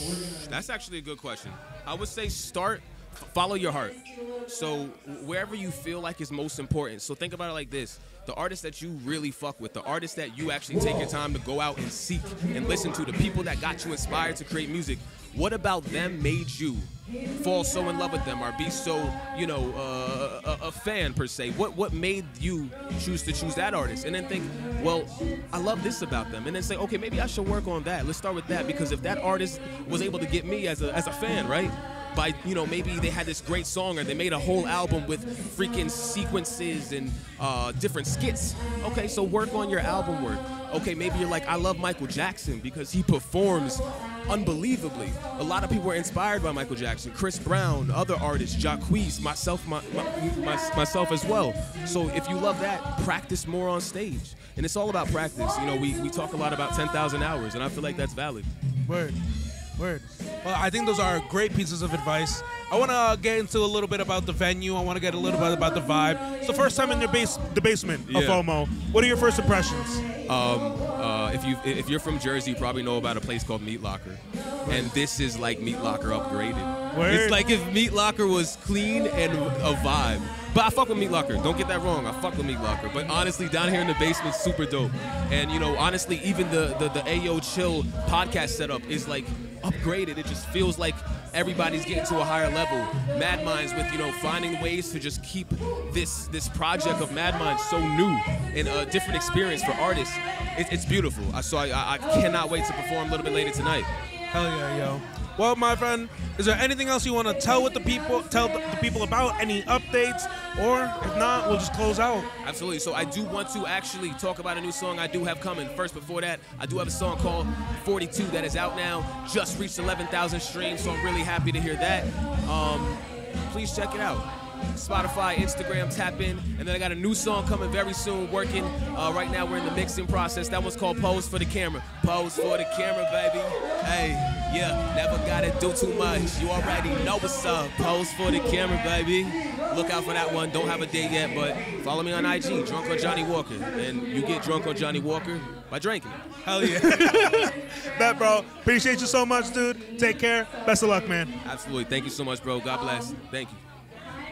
That's actually a good question. I would say start, follow your heart. So wherever you feel like is most important. So think about it like this: the artists that you really fuck with, the artists that you actually take your time to go out and seek and listen to, the people that got you inspired to create music. What about them made you fall so in love with them, or be so, you know, uh, a, a fan per se? What what made you choose to choose that artist? And then think, well, I love this about them, and then say, okay, maybe I should work on that. Let's start with that because if that artist was able to get me as a as a fan, right? By you know maybe they had this great song or they made a whole album with freaking sequences and uh, different skits. Okay so work on your album work. Okay maybe you're like i love michael jackson because he performs unbelievably. A lot of people were inspired by michael jackson chris brown other artists jacquees myself my, my, my, myself as well. So if you love that practice more on stage. And it's all about practice. You know we, we talk a lot about 10000 hours and i feel like that's valid. Word. Word. Well, I think those are great pieces of advice. I want to get into a little bit about the venue. I want to get a little bit about the vibe. It's the first time in your base, the basement of Yeah. FOMO. What are your first impressions? Um, uh, if you if you're from Jersey, you probably know about a place called Meat Locker, and this is like Meat Locker upgraded. Word. It's like if Meat Locker was clean and a vibe. But I fuck with Meat Locker. Don't get that wrong. I fuck with Meat Locker. But honestly, down here in the basement, super dope. And you know, honestly, even the the, the Ayo Chill podcast setup is like upgraded. It just feels like everybody's getting to a higher level. Mad Minds with you know finding ways to just keep this this project of Mad Minds so new and a different experience for artists. It, it's beautiful. I so I, I cannot wait to perform a little bit later tonight. Hell yeah, yo. Well, my friend, is there anything else you want to tell with the people, tell the, people about any updates, or if not, we'll just close out. Absolutely. So I do want to actually talk about a new song I do have coming. First, before that, I do have a song called 42 that is out now. Just reached 11,000 streams, so I'm really happy to hear that. Um, please check it out. Spotify, Instagram, tap in. And then I got a new song coming very soon, working. Uh, right now, we're in the mixing process. That one's called Pose for the Camera. Pose for the Camera, baby. Yeah, never gotta do too much. You already know what's up. Pose for the Camera, baby. Look out for that one. Don't have a date yet, but follow me on IG, Drunk on Johnny Walker. And you get drunk on Johnny Walker by drinking. Hell yeah. Bet, bro. Appreciate you so much, dude. Take care. Best of luck, man. Absolutely. Thank you so much, bro. God bless. Thank you.